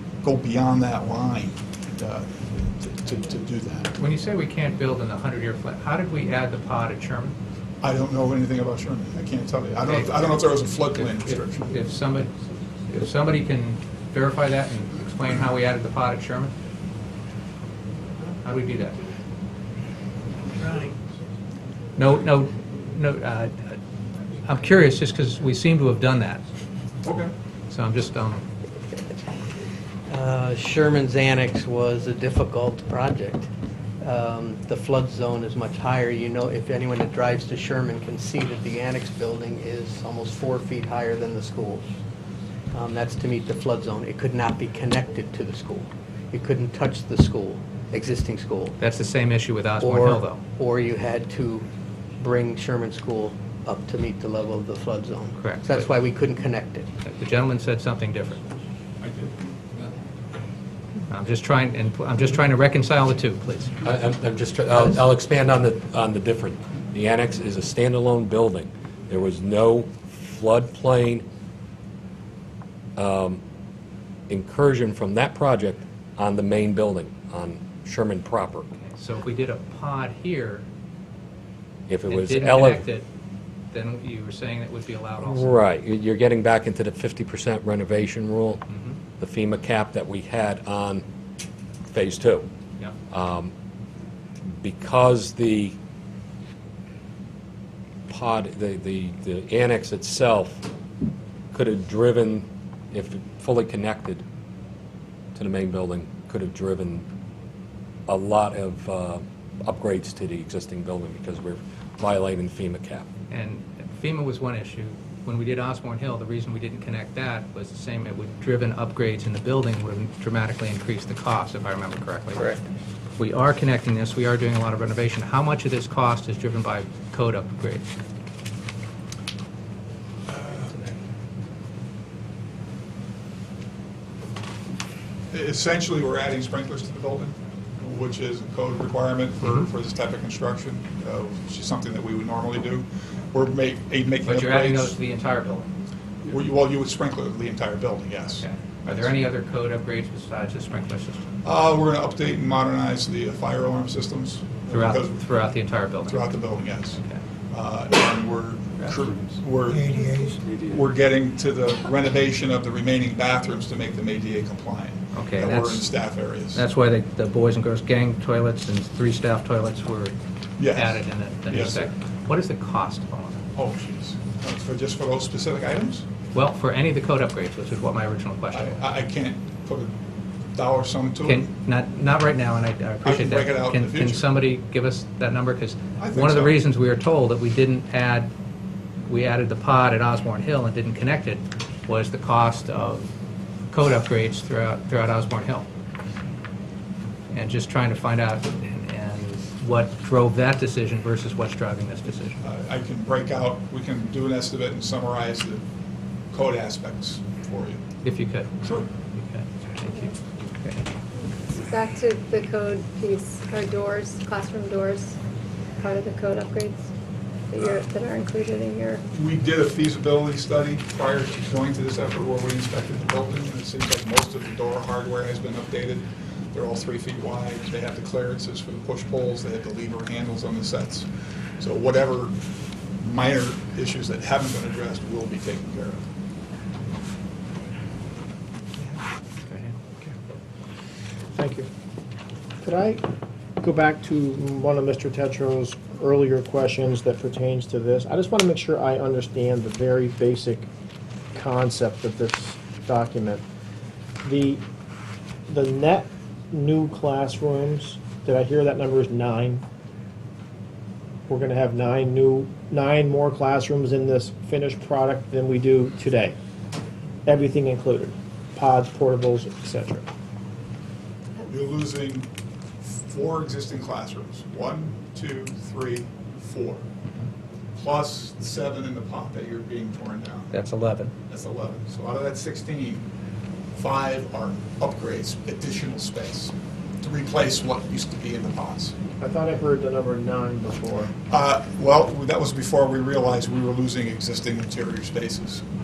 go beyond that line uh, to, to do that. When you say we can't build in the 100-year flood, how did we add the pod at Sherman? I don't know anything about Sherman, I can't tell you. I don't, I don't know if there was a floodplain If- if- restriction. If somebody, if somebody can verify that and explain how we added the pod at Sherman? How do we do that? No, no, no, uh, I'm curious, just because we seem to have done that, Okay. so I'm just, um, Uh, Sherman's Annex was a difficult project. Um, The flood zone is much higher. You know, if anyone that drives to Sherman can see that the annex building is almost four feet higher than the school. Um, That's to meet the flood zone. It could not be connected to the school. It couldn't touch the school, existing school. that's the same issue with Osborne Hill, Or, though. or you had to bring Sherman School up to meet the level of the flood zone. Correct. So That's why we couldn't connect it. The gentleman said something different. I'm just trying, and I'm just trying to reconcile the two, please. I- I'm I'm just, try- I'll I'll expand on the, on the different. The annex is a standalone building. There was no floodplain um, incursion from that project on the main building, on Sherman proper. So if we did a pod here If it and was didn't connect elevated. it, then you were saying that would be allowed also? Right, You- you're getting back into the 50% renovation rule, Mm-hmm. the FEMA cap that we had on Phase Two. Yeah. because the pod, the, the, the annex itself could have driven, if fully connected to the main building, could have driven a lot of uh, upgrades to the existing building because we're violating FEMA cap. And FEMA was one issue. When we did Osborne Hill, the reason we didn't connect that was the same, it would driven upgrades in the building would have dramatically increased the cost, if I remember correctly. Correct. We are connecting this, we are doing a lot of renovation. How much of this cost is driven by code upgrades? Essentially, we're adding sprinklers to the building, which is a code requirement Mm-hmm. for, for this type of construction, uh, which is something that we would normally do. We're make, eh, making But you're adding those to upgrades. the entire building. Well, you- Well, you would sprinkler the entire building, yes. Okay. Are there any other code upgrades besides the sprinkler system Uh, We're going to update and modernize the uh, fire alarm systems. uh, throughout, because- throughout the entire building? Throughout the building, yes. Okay. Uh, And we're, Restrooms. we're, ADAs. we're getting to the renovation of the remaining bathrooms to make them ADA compliant. Okay, That were that's- in staff areas. That's why the, the boys and girls gang toilets and three staff toilets were Yes. added in that, that Yes. respect. What is the cost of all of that? Oh, jeez. Uh, For, just for those specific items? Well, for any of the code upgrades, which is what my original I, question was. I I can't put a dollar sum to it. Can, not, not right now, and I I appreciate that. break it out in Can- the Can future. somebody give us that number? Because I think one of the so. reasons we were told that we didn't add, we added the pod at Osborne Hill and didn't connect it was the cost of code upgrades throughout, throughout Osborne Hill. And just trying to find out and and what drove that decision versus what's driving this decision. Uh, I can break out, we can do an estimate and summarize the code aspects for you. If you could. Sure. Okay, Thank you. Okay. Back to the code piece, our doors, classroom doors, part of the code upgrades that you're, that are included in your, We did a feasibility study prior to going to this effort where we inspected the building, and it seems like most of the door hardware has been updated. They're all three feet wide, they have the clearances for the push poles, they have the lever handles on the sets. So whatever minor issues that haven't been addressed will be taken care of. Thank you. Could I go back to one of Mr. Tetro's earlier questions that pertains to this? I just want to make sure I understand the very basic concept of this document. The, the net new classrooms, did I hear that number is nine? We're going to have nine new, nine more classrooms in this finished product than we do today. Everything included, pods, portables, et cetera. You're losing four existing classrooms, one, two, three, four, plus the seven in the pot that you're being torn down. That's 11. That's 11. So out of that 16, five are upgrades, additional space to replace what used to be in the pods. I thought I heard the number nine before. Uh, Well, that was before we realized we were losing existing interior spaces.